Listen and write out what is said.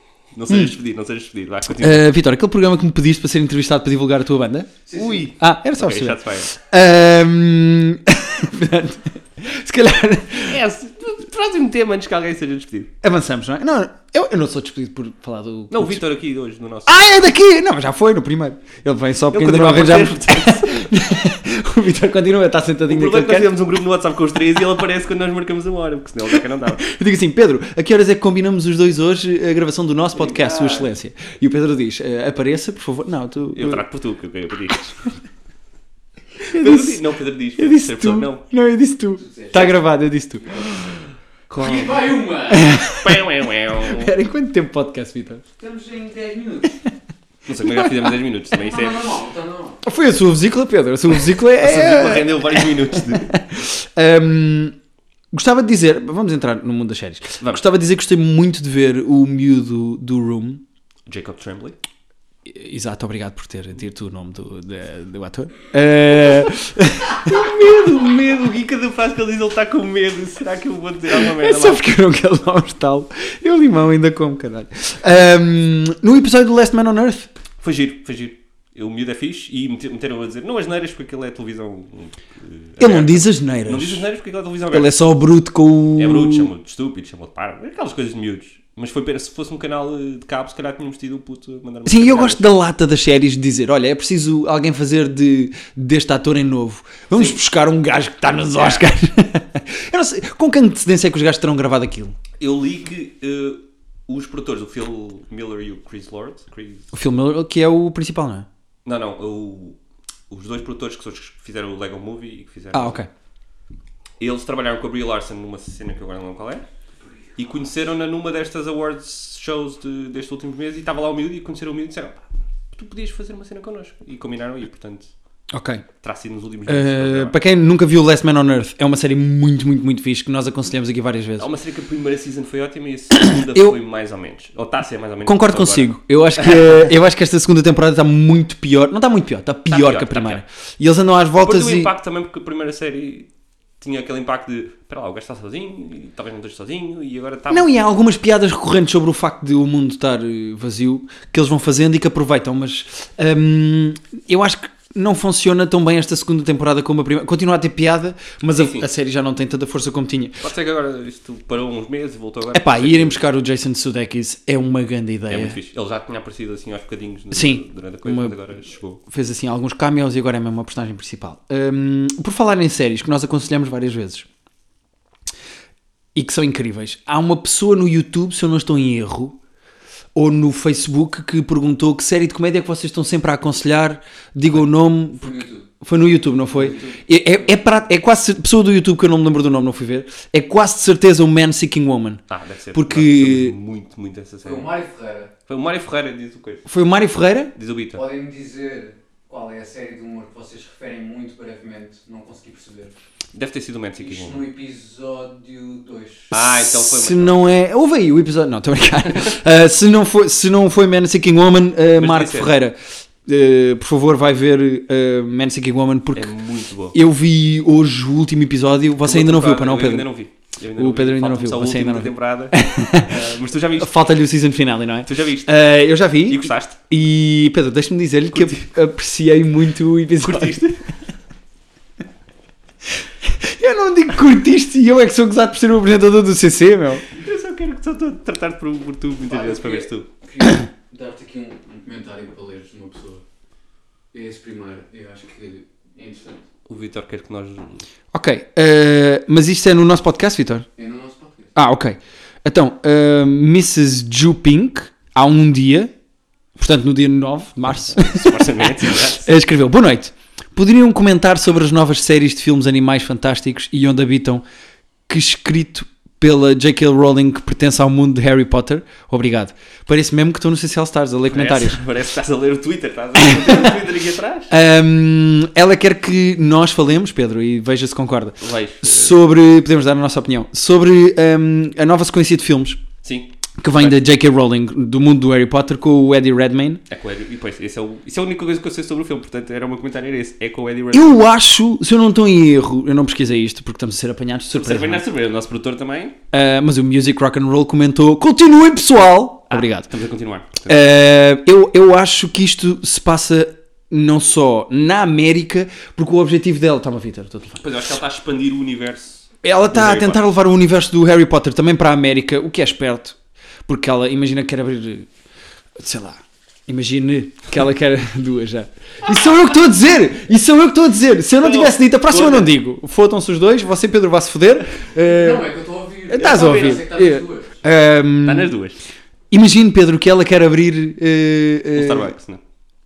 Não Hum. sejas despedido, não sejas despedido. Vai, continua. Eh, Vitor, aquele programa que me pediste para ser entrevistado para divulgar a tua banda? Sim, sim. Ah, era só Ok, perceber. shots fired. Ahm, portanto, se calhar É, se- traz um tema antes que alguém seja despedido. avançamos, não é? Não, eu, eu não sou despedido por falar do. Não, o Vitor aqui hoje no nosso. Ah, é daqui! Não, mas já foi no primeiro. Ele vem só porque ainda não continua a arranjámos. aparecer, o Vitor continua, está O sentadinho problema naquele é que nós canto. fizemos um grupo no WhatsApp com os três e ele aparece quando nós marcamos uma hora, porque senão ele já não dava. Eu digo assim, Pedro, a que horas é que combinamos os dois hoje a gravação do nosso podcast, Sua Excelência? E o Pedro diz, "Eh, apareça, por favor. Não, tu. Eu trato por tu, que eu pedi. Eu Pedro disse- diz- Não, Pedro diz. Eu Pedro disse tu. Pessoa, Não. Não. eu disse tu. disseste. Está gravado, eu disse tu. Qual? E vai uma! Espera, em quanto tempo podcast, Vitor? Estamos em 10 minutos. Não sei como é que já fizemos 10 minutos. Também isto Está é. normal, está normal. Foi a sua vesícula, Pedro. A sua vesícula Essa é... rendeu vários minutos. De... Ahm, gostava de dizer... Vamos entrar no mundo das séries. Vamos. Gostava de dizer que gostei muito de ver o miúdo do Room. Jacob Tremblay. Exato, obrigado por ter dito o nome do, de- do ator. Eh, Medo, medo. E cada frase que ele diz, ele está com medo. Será que eu vou dizer alguma é merda? só porque eu não quero lá um estalo. Eu limão ainda como, caralho. Ahm, no episódio do Last Man on Earth, Foi giro, foi giro. O miúdo é fixe e mete- meteram a dizer não as neiras porque ele é televisão. eh, ele É. não aberta. diz as neiras. Não diz as neiras porque ele é televisão. Ele é aberta. só bruto com o... É bruto, chamou-lhe de estúpido, chamou-lhe de parvo. Aquelas coisas de miúdos. Mas foi pena, se fosse um canal eh, de cabo, se calhar tínhamos tido o puto a mandar umas Sim, eu caralhadas. gosto da lata das séries de dizer, olha, é preciso alguém fazer de, deste ator em novo. Vamos buscar um gajo que está nos Oscars. eu não sei, com que antecedência é que os gajos terão gravado aquilo? Eu li que eh, os produtores, o Phil Miller e o Chris Lord. Chris- O filme que é o principal, não é? Não, não, o- os dois produtores que são os que fizeram o Lego Movie e que fizeram. Ah, ok. Eles trabalharam com a Brie Larson numa cena que eu agora não lembro qual é. E conheceram-na numa destas awards shows de- deste último mês e estava lá o miúdo e conheceram o miúdo e disseram "Pá, tu podias fazer uma cena connosco. E combinaram e, portanto, Ok. terá sido nos últimos meses. Uh, Não, para quem nunca viu Last Man on Earth, é uma série muito, muito, muito fixe que nós aconselhamos aqui várias vezes. Há uma cena que a primeira season foi ótima e a segunda Eu- foi mais ou menos. Ou está a ser mais ou menos. Concordo Agora. consigo. Eu acho, que, é, eu acho que esta segunda temporada está muito pior. Não está muito pior, está pior, pior, que a está primeira. E eles andam às voltas Depois do e. impacto também, porque a primeira série tinha aquele impacto de espera lá, o gajo está sozinho, e talvez não esteja sozinho, e agora está. Não, e há algumas piadas recorrentes sobre o facto de o mundo estar eh, vazio que eles vão fazendo e que aproveitam, mas hum, eu acho que não funciona tão bem esta segunda temporada como a primeira. Continua a ter piada, mas a, Sim, sim. a série já não tem tanta força como tinha. Pode ser que agora isto parou uns meses e voltou agora. É pá, Pode ser irem que- buscar o Jason Sudeikis é uma grande É, ideia. muito fixe. Ele já tinha aparecido assim aos bocadinhos no- Sim. durante a coisa, Uma- mas agora chegou. fez assim alguns cameos e agora é mesmo a personagem principal. Hum, por falar em séries que nós aconselhamos várias vezes e que são incríveis, há uma pessoa no YouTube, se eu não estou em erro, ou no Facebook que perguntou que série de comédia é que vocês estão sempre a aconselhar, diga o nome. Foi no YouTube. Foi no YouTube, não foi? É, é, é, pra- é quase pessoa do YouTube que eu não me lembro do nome, não fui ver. É quase de certeza o Man Seeking Woman. Ah, deve ser. Porque- Nós gostamos Muito, muito dessa Foi série. o Mário Ferreira. Foi o Mário Ferreira, diz o coisa. Foi o Mário Ferreira? Diz o Bita. Podem-me dizer qual é a série de humor que vocês referem muito brevemente? Não consegui perceber. Deve ter sido o Magic Isto no episódio 2. Ah, então foi. se mas- não é. Ouve aí o episódio. Não, estou a brincar. Ah, se, não foi, se não foi Man Seeking Woman, ah, Mas Marco tem Ferreira, ah, por favor, vai ver ah, Man Seeking Woman, porque É muito bom. eu vi hoje o último episódio. Você Eu ainda vou não viu, trocar, para não, eu ainda Pedro? não vi. Eu O Pedro ainda não Falta-me viu, só o você ainda último não temporada. Ah, mas tu já viste. Falta-lhe o season final, não é? Tu já viste. Ah, eu já vi. E gostaste? E Pedro, deixa-me dizer-lhe que ap- apreciei muito o episódio. Curtiste? Eu não digo que curtiste e eu é que sou gozado por ser o apresentador do CC, meu. Eu só quero que só estou a tratar-te por, por tu muitas vezes para veres tu. Queria dar-te aqui um, um comentário para leres de uma pessoa. É esse primeiro, eu acho que é interessante. O Vitor quer que nós. Ok, ah, mas isto é no nosso podcast, Vitor? É no nosso podcast. Ah, ok. Então, ah, Mrs. Ju Pink, há um dia, portanto no dia 9 de março, Supostamente, exato. escreveu: Boa noite. Poderiam comentar sobre as novas séries de filmes animais fantásticos e onde habitam, que escrito pela J.K. Rowling que pertence ao mundo de Harry Potter? Obrigado. Parece mesmo que estou no CCL Stars a ler comentários. Parece, parece que estás a ler o Twitter, estás a ler o Twitter aqui atrás. Ahm, ela quer que nós falemos, Pedro, e veja se concorda. Vais. eh, Sobre, podemos dar a nossa opinião, sobre ahm, a nova sequência de filmes Sim, que vem da J.K. Rowling, do mundo do Harry Potter, com o Eddie Redmayne. é com o Eddie. E pois, esse é o, isso é a única coisa que eu sei sobre o filme, portanto era o meu comentário era esse. É com o Eddie Redmayne. Eu acho, se eu não estou em erro, eu não pesquisei isto porque estamos a ser apanhados de surpresa. Serve não é? na surpresa, o nosso produtor também. Ah, mas o Music Rock and Roll comentou: continuem, pessoal! Obrigado. Estamos a continuar. portanto. Ah, eu, eu acho que isto se passa não só na América, porque o objetivo dela. Toma, Vitor, estou a telefone. Pois eu acho que ela está a expandir o universo. Ela está a Harry tentar levar o universo do Harry Potter também para a América, o que é esperto, porque ela imagina que quer abrir, sei lá, imagine que ela quer duas já. Isso sou eu que estou a dizer! Isso sou eu que estou a dizer! Se eu não Não, tivesse dito, a próxima eu toda. não digo. Fodam-se os dois, você Pedro vai se foder. Eh, Não, é que eu estou a ouvir. estás a Eu ouvir. sei que estás nas duas. Eh, ehm, Tá Está nas duas. Imagine Pedro que ela quer abrir. eh, eh, No Starbucks, não? é?